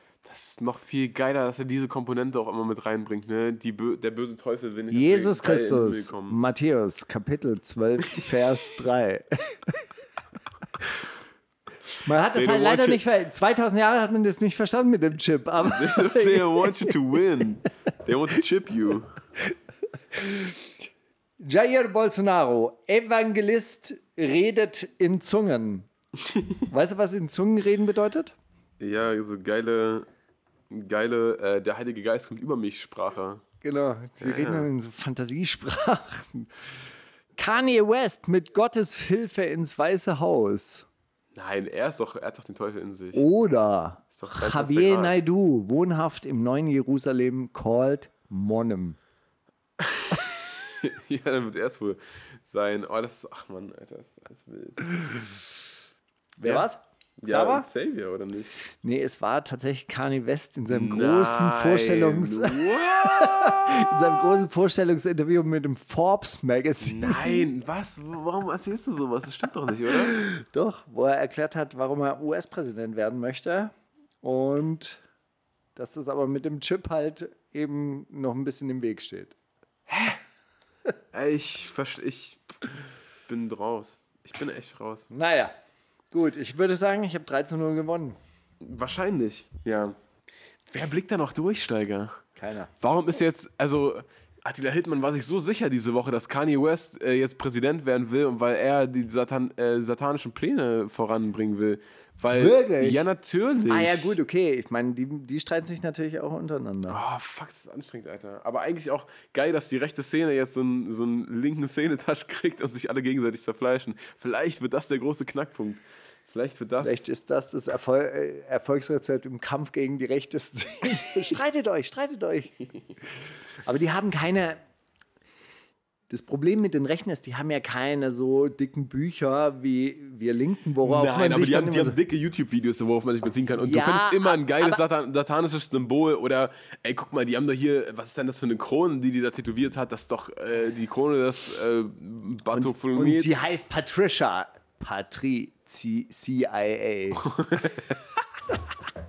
Das ist noch viel geiler, dass er diese Komponente auch immer mit reinbringt. Ne? Die bö der böse Teufel will nicht Jesus Christus. Matthäus, Kapitel 12, Vers 3. Man hat das They halt leider nicht ver 2000 Jahre hat man das nicht verstanden mit dem Chip, aber They want you to win. They want to chip you. Jair Bolsonaro, Evangelist, redet in Zungen. Weißt du, was in Zungen reden bedeutet? Ja, so geile, geile, äh, der Heilige Geist kommt über mich, Sprache. Genau, sie reden dann in so Fantasiesprachen. Kanye West mit Gottes Hilfe ins Weiße Haus. Nein, er ist doch, er hat doch den Teufel in sich. Oder Ist doch 23. Javier. Naidu, wohnhaft im neuen Jerusalem, called Monem. ja, dann wird er es wohl sein. Oh, das ist, ach man, Alter, das ist alles wild. Wer Ja. war's? Ja, Saba? Xavier, oder nicht? Nee, es war tatsächlich Kanye West in seinem großen Nein. Vorstellungs What? in seinem großen Vorstellungsinterview mit dem Forbes Magazine. Nein, was? Warum erzählst du sowas? Das stimmt doch nicht, oder? Doch, wo er erklärt hat, warum er US-Präsident werden möchte und dass das aber mit dem Chip halt eben noch ein bisschen im Weg steht. Ey, Ich, ich bin raus. Ich bin echt raus. Naja, gut, ich würde sagen, ich habe 3 zu 0 gewonnen. Wahrscheinlich, ja. Wer blickt da noch durch, Steiger? Keiner. Warum ist jetzt, also Attila Hildmann war sich so sicher diese Woche, dass Kanye West äh, jetzt Präsident werden will und weil er die Satan äh, satanischen Pläne voranbringen will. Weil, Wirklich? Ja, natürlich. Ah ja, gut, okay. Ich meine, die, die streiten sich natürlich auch untereinander. Oh, fuck, das ist anstrengend, Alter. Aber eigentlich auch geil, dass die rechte Szene jetzt so einen, so einen linken Szenetasch kriegt und sich alle gegenseitig zerfleischen. Vielleicht wird das der große Knackpunkt. Vielleicht wird das. Vielleicht ist das das Erfol äh, Erfolgsrezept im Kampf gegen die rechte Szene. streitet euch, streitet euch. Aber die haben keine. Das Problem mit den Rechten ist, die haben ja keine so dicken Bücher wie wir Linken, worauf Nein, man aber sich die haben, die immer haben dicke YouTube-Videos, worauf man sich beziehen kann. Und Ja, du findest immer ein geiles Satan satanisches Symbol. Oder, ey, guck mal, die haben doch hier, was ist denn das für eine Krone, die die da tätowiert hat? Das ist doch äh, die Krone des äh, und, Bartholomäus. und sie heißt Patricia. Patri CIA.